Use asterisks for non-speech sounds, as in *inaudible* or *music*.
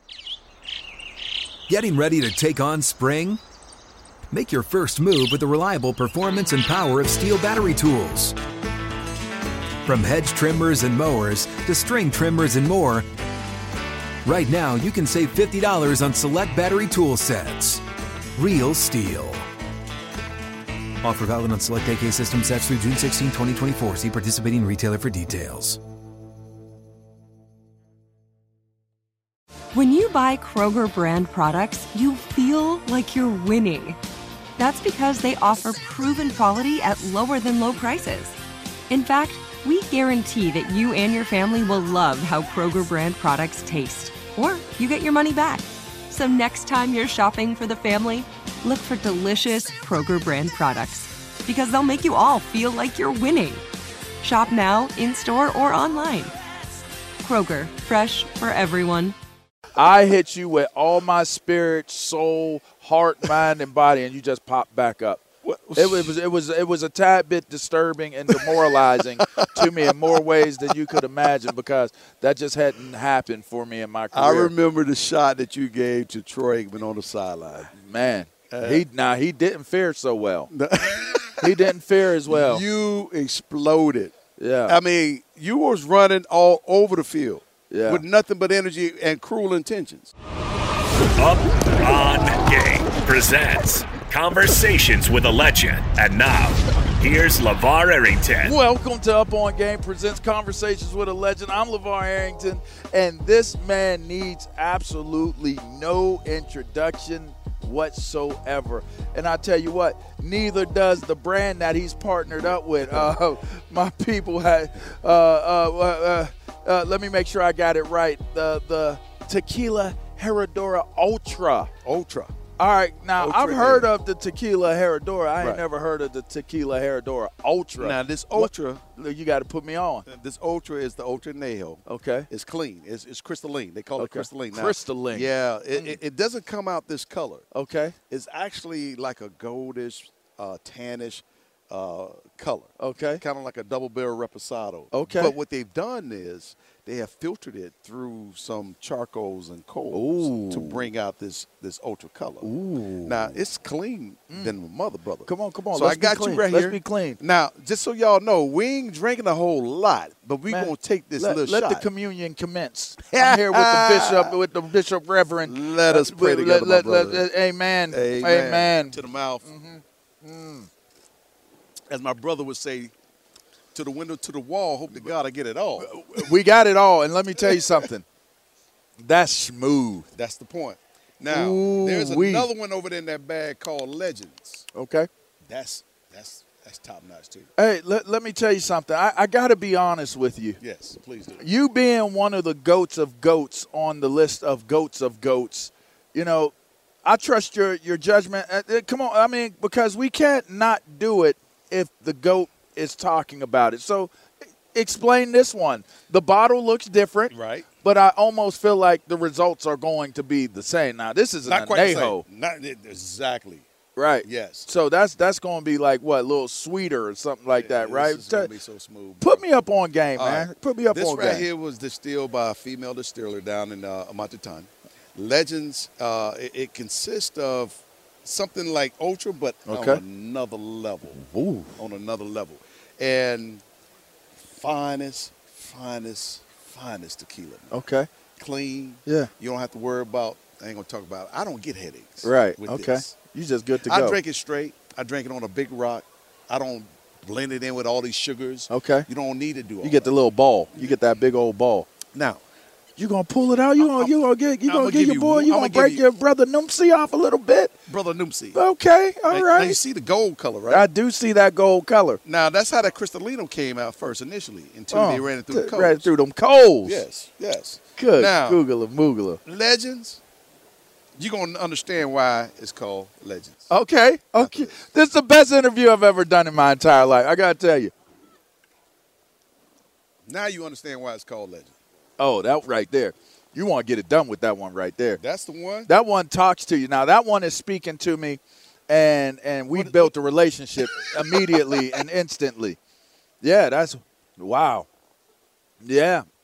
Getting ready to take on spring? Make your first move with the reliable performance and power of steel battery tools. From hedge trimmers and mowers to string trimmers and more, right now you can save $50 on select battery tool sets. Real steel. Offer valid on select AK system sets through June 16, 2024. See participating retailer for details. When you buy Kroger brand products, you feel like you're winning. That's because they offer proven quality at lower than low prices. In fact, we guarantee that you and your family will love how Kroger brand products taste, or you get your money back. So next time you're shopping for the family, look for delicious Kroger brand products because they'll make you all feel like you're winning. Shop now, in store, or online. Kroger, fresh for everyone. I hit you with all my spirit, soul, heart, mind, and body, and you just popped back up. It was it was it was a tad bit disturbing and *laughs* demoralizing to me in more ways than you could imagine because that just hadn't happened for me in my career. I remember the shot that you gave to Troy Aikman on the sideline. man, Uh, he now he didn't fare so *laughs* well. he didn't fare as well. You exploded. yeah, I mean, you was running all over the field Yeah. with nothing but energy and cruel intentions. Up on Game presents Conversations with a Legend. And now, here's LeVar Arrington. Welcome to Up On Game presents Conversations with a Legend. I'm LeVar Arrington, and this man needs absolutely no introduction whatsoever. And I tell you what, neither does the brand that he's partnered up with. Uh, *laughs* my people had, uh, uh, uh, uh, let me make sure I got it right. The the tequila Herradura Ultra. Ultra. All right, now Ultra I've heard Air. of the tequila Herradura. I ain't Right. never heard of the tequila Herradura Ultra. Now this What- ultra, Look, you got to put me on. this ultra is the ultra nail. Okay. It's clean. It's, it's crystalline. They call it Okay. crystalline. Now, Crystalline. Mm. Yeah. It, it, it doesn't come out this color. Okay. It's actually like a goldish, uh, tannish uh, color. Okay. Kind of like a double barrel reposado. Okay. But what they've done is they have filtered it through some charcoals and coals to bring out this this ultra color. Ooh. Now it's clean than my mother, brother. Mm. Come on, come on. So Let's I be got clean. you right Let's here. be clean. Now, just so y'all know, we ain't drinking a whole lot, but we Man, gonna take this let, little let shot. the communion commence. I'm here with the *laughs* bishop, with the bishop reverend. Let us pray Let- together, my let- let- brother. let- amen. Amen. Mm-hmm. Mm. To the mouth. As my brother would say, to the window, to the wall. Hope to God I get it all. *laughs* We got it all, and let me tell you something. That's smooth. That's the point. Now there's Ooh-wee. another one over there in that bag called Legends. Okay. That's that's that's top notch too. Hey, let, let me tell you something. I, I got to be honest with you. Yes, please do. you being one of the goats of goats on the list of goats of goats, you know, I trust your your judgment. Uh, uh, Come on, I mean, because we can't not do it if the goat is talking about it. So, e- explain this one. The bottle looks different, Right. But I almost feel like the results are going to be the same. Now, this is an Not quite the añejo, same. Not e, exactly. right? Yes. So that's that's going to be like what, a little sweeter or something like that, This right? is gonna T- be so smooth. Put me up on game, All man. right. Put me up this on right game. here was distilled by a female distiller down in uh, Amatutan. Legends, uh, it, it consists of something like Ultra, but Okay. on another level. Ooh. On another level. And finest, finest, finest tequila. man. Okay. Clean. Oh. Yeah. You don't have to worry about, I ain't going to talk about it. I don't get headaches. Right. with Okay. this. You just good to I go. drink it straight. I drink it on a big rock. I don't blend it in with all these sugars. Okay. You don't need to do all You get the that. little ball. You get that big old ball. Now, You gonna pull it out. You gonna you gonna get you I'ma gonna get give your you boy. one- You I'ma gonna give break you- your brother Noomsi off a little bit. Brother Noomsi. Okay. Now- All Now you right. see the gold color, right? I do see that gold color. now that's how that Cristalino came out first initially until Oh, they ran it through t- the colors. Ran it through them coals. Yes, yes. Good. Now, Googler moogler. Legends You're going to understand why it's called Legends. Okay, okay. This is the best interview I've ever done in my entire life. I gotta tell you. Now you understand why it's called Legends. Oh, that right there. You want to get it done with that one right there. That's the one. That one talks to you. Now that one is speaking to me, and and we built a relationship immediately and instantly. Yeah, that's wow. Yeah,